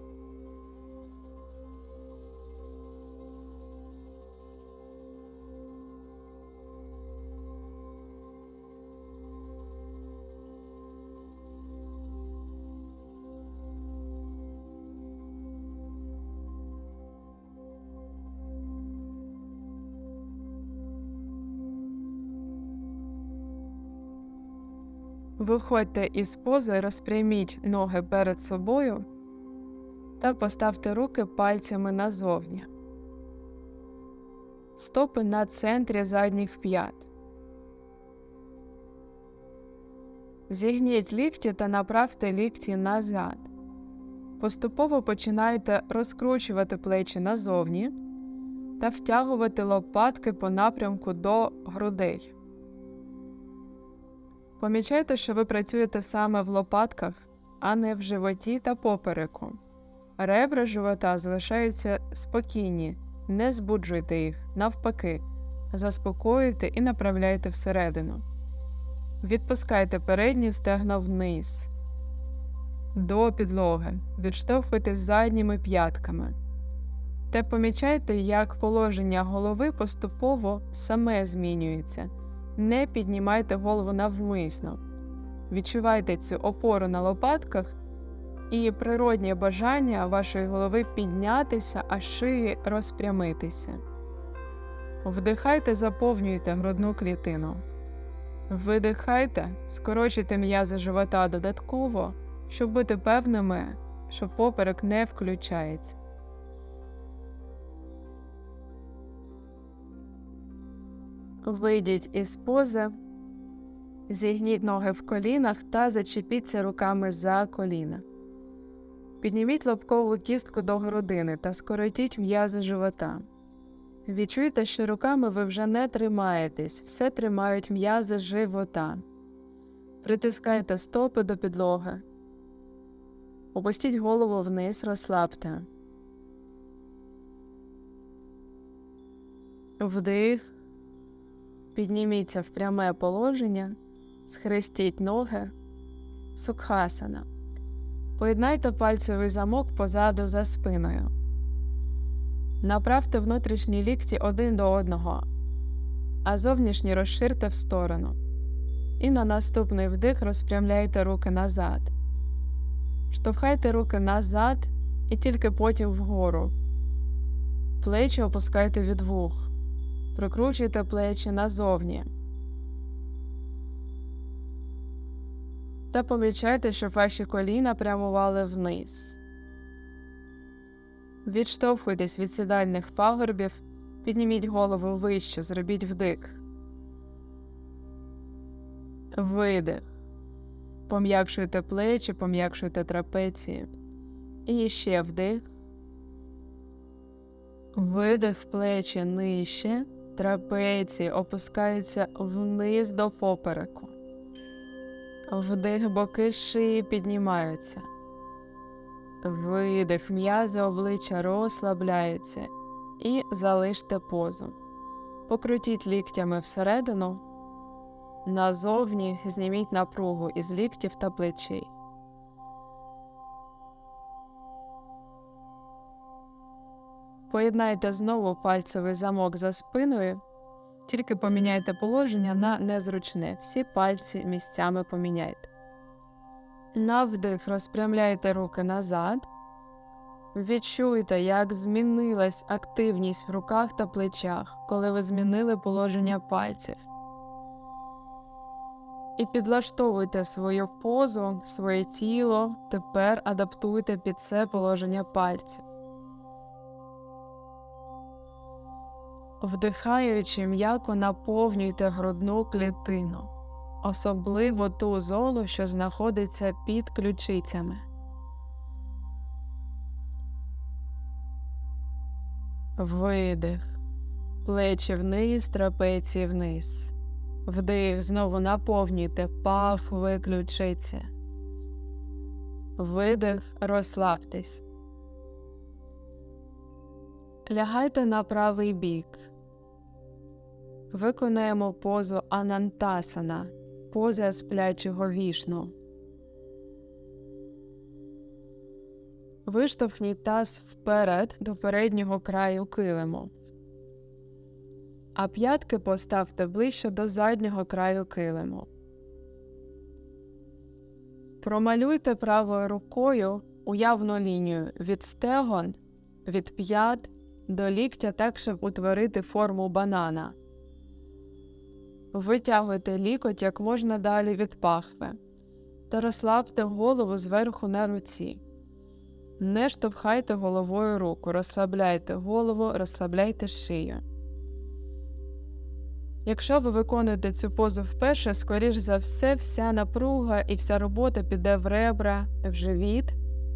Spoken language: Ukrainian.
Виходьте із пози, розпряміть ноги перед собою та поставте руки пальцями назовні. Стопи на центрі задніх п'ят. Зігніть лікті та направте лікті назад. Поступово починайте розкручувати плечі назовні та втягувати лопатки по напрямку до грудей. Помічайте, що ви працюєте саме в лопатках, а не в животі та попереку. Ребра живота залишаються спокійні, не збуджуйте їх, навпаки, заспокоюйте і направляйте всередину. Відпускайте передні стегна вниз, до підлоги, відштовхуйтесь задніми п'ятками. Та помічайте, як положення голови поступово саме змінюється. Не піднімайте голову навмисно. Відчувайте цю опору на лопатках і природнє бажання вашої голови піднятися, а шиї розпрямитися. Вдихайте, заповнюйте грудну клітину. Видихайте, скорочуйте м'язи живота додатково, щоб бути певними, що поперек не включається. Вийдіть із пози, зігніть ноги в колінах та зачепіться руками за коліна. Підніміть лобкову кістку до грудини та скоротіть м'язи живота. Відчуйте, що руками ви вже не тримаєтесь, все тримають м'язи живота. Притискайте стопи до підлоги. Опустіть голову вниз, розслабте. Вдих. Підніміться в пряме положення, схрестіть ноги, сукхасана. Поєднайте пальцевий замок позаду за спиною. Направте внутрішні лікті один до одного, а зовнішні розширте в сторону. І на наступний вдих розпрямляйте руки назад. Штовхайте руки назад і тільки потім вгору. Плечі опускайте від вух. Прокручуйте плечі назовні. Та помічайте, щоб ваші коліна прямували вниз. Відштовхуйтесь від сідальних пагорбів, підніміть голову вище, зробіть вдих. Видих. Пом'якшуйте плечі, пом'якшуйте трапеції. І ще вдих. Видих плечі нижче. Трапеції опускаються вниз до попереку. Вдих боки шиї піднімаються. Видих м'язи обличчя розслабляються і залиште позу. Покрутіть ліктями всередину, назовні зніміть напругу із ліктів та плечей. Поєднайте знову пальцевий замок за спиною, тільки поміняйте положення на незручне. Всі пальці місцями поміняйте. На вдих розпрямляйте руки назад. Відчуйте, як змінилась активність в руках та плечах, коли ви змінили положення пальців. І підлаштовуйте свою позу, своє тіло, тепер адаптуйте під це положення пальців. Вдихаючи, м'яко наповнюйте грудну клітину, особливо ту зону, що знаходиться під ключицями. Видих, плечі вниз, трапеції вниз. Вдих, знову наповнюйте пахви ключиці. Видих, розслабтесь. Лягайте на правий бік. Виконаємо позу Анантасана, поза сплячого вішну. Виштовхніть таз вперед до переднього краю килиму, а п'ятки поставте ближче до заднього краю килиму. Промалюйте правою рукою уявну лінію від стегон, від п'ят до ліктя так, щоб утворити форму банана. Витягуйте лікоть як можна далі від пахви та розслабте голову зверху на руці. Не штовхайте головою руку, розслабляйте голову, розслабляйте шию. Якщо ви виконуєте цю позу вперше, скоріш за все, вся напруга і вся робота піде в ребра, в живіт,